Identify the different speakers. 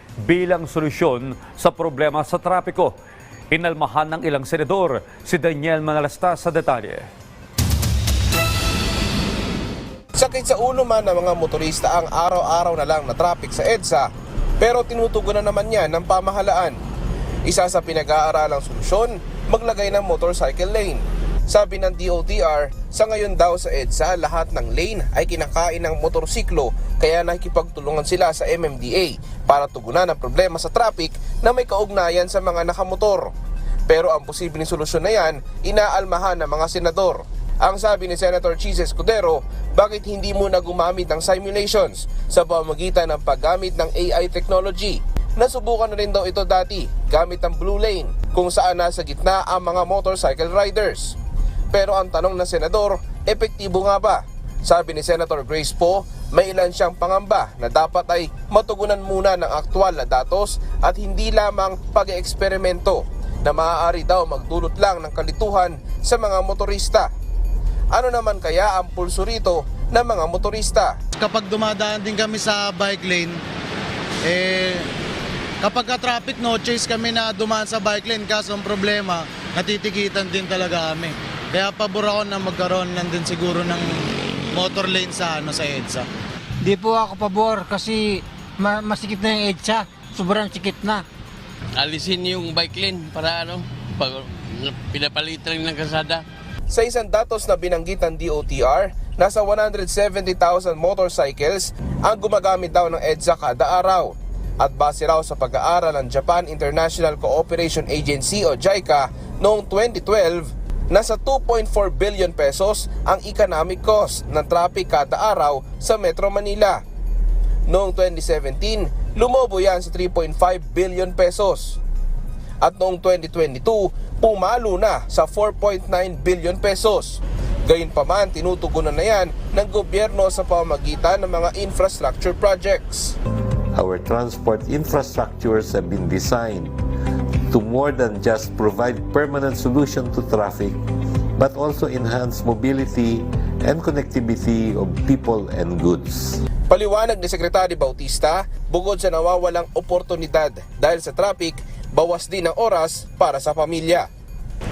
Speaker 1: bilang solusyon sa problema sa trapiko. Inalmahan ng ilang senador si Daniel Manalastas sa detalye.
Speaker 2: Sakit sa ulo man ng mga motorista ang araw-araw na lang na traffic sa EDSA pero tinutugunan naman niya ng pamahalaan. Isa sa pinag-aaralang solusyon, maglagay ng motorcycle lane. Sabi ng DOTR, sa ngayon daw sa EDSA lahat ng lane ay kinakain ng motorsiklo kaya nakikipagtulungan sila sa MMDA para tugunan ang problema sa traffic na may kaugnayan sa mga nakamotor. Pero ang posibleng solusyon na yan, inaalmahan ng mga senador. Ang sabi ni Senator Chis Escudero, bakit hindi muna gumamit ng simulations sa pamamagitan ng paggamit ng AI technology? Nasubukan na rin daw ito dati gamit ang Blue Lane kung saan nasa gitna ang mga motorcycle riders. Pero ang tanong ng senador, epektibo nga ba? Sabi ni Senator Grace Poe, may ilan siyang pangamba na dapat ay matugunan muna ng aktwal na datos at hindi lamang pag-eksperimento na maaari daw magdulot lang ng kalituhan sa mga motorista. Ano naman kaya ang pulso rito ng mga motorista?
Speaker 3: kapag dumadaan din kami sa bike lane, eh, kapag ka-traffic, no chase kami na dumaan sa bike lane. Kaso ang problema, natitikitan din talaga kami. Kaya pabor ako na magkaroon nandun siguro ng motor lane sa, ano, sa EDSA.
Speaker 4: Di po ako pabor kasi ma- masikip na yung EDSA. Sobrang sikip na.
Speaker 5: alisin yung bike lane para ano, pag pinapalitan ng kasada.
Speaker 2: Sa isang datos na binanggit ng DOTR, nasa 170,000 motorcycles ang gumagamit daw ng EDSA kada araw. At base raw sa pag-aaral ng Japan International Cooperation Agency o JICA noong 2012, nasa 2.4 billion pesos ang economic cost ng traffic kada araw sa Metro Manila. Noong 2017, lumobo yan sa 3.5 billion pesos. At noong 2022, pumalo na sa 4.9 billion pesos. Gayunpaman, tinutugunan na yan ng gobyerno sa pamamagitan ng mga infrastructure projects.
Speaker 6: Our transport infrastructures have been designed to more than just provide permanent solution to traffic, but also enhance mobility and connectivity of people and goods.
Speaker 2: Paliwanag ni Secretary Bautista, bukod sa nawawalang oportunidad dahil sa traffic, bawas din ang oras para sa pamilya.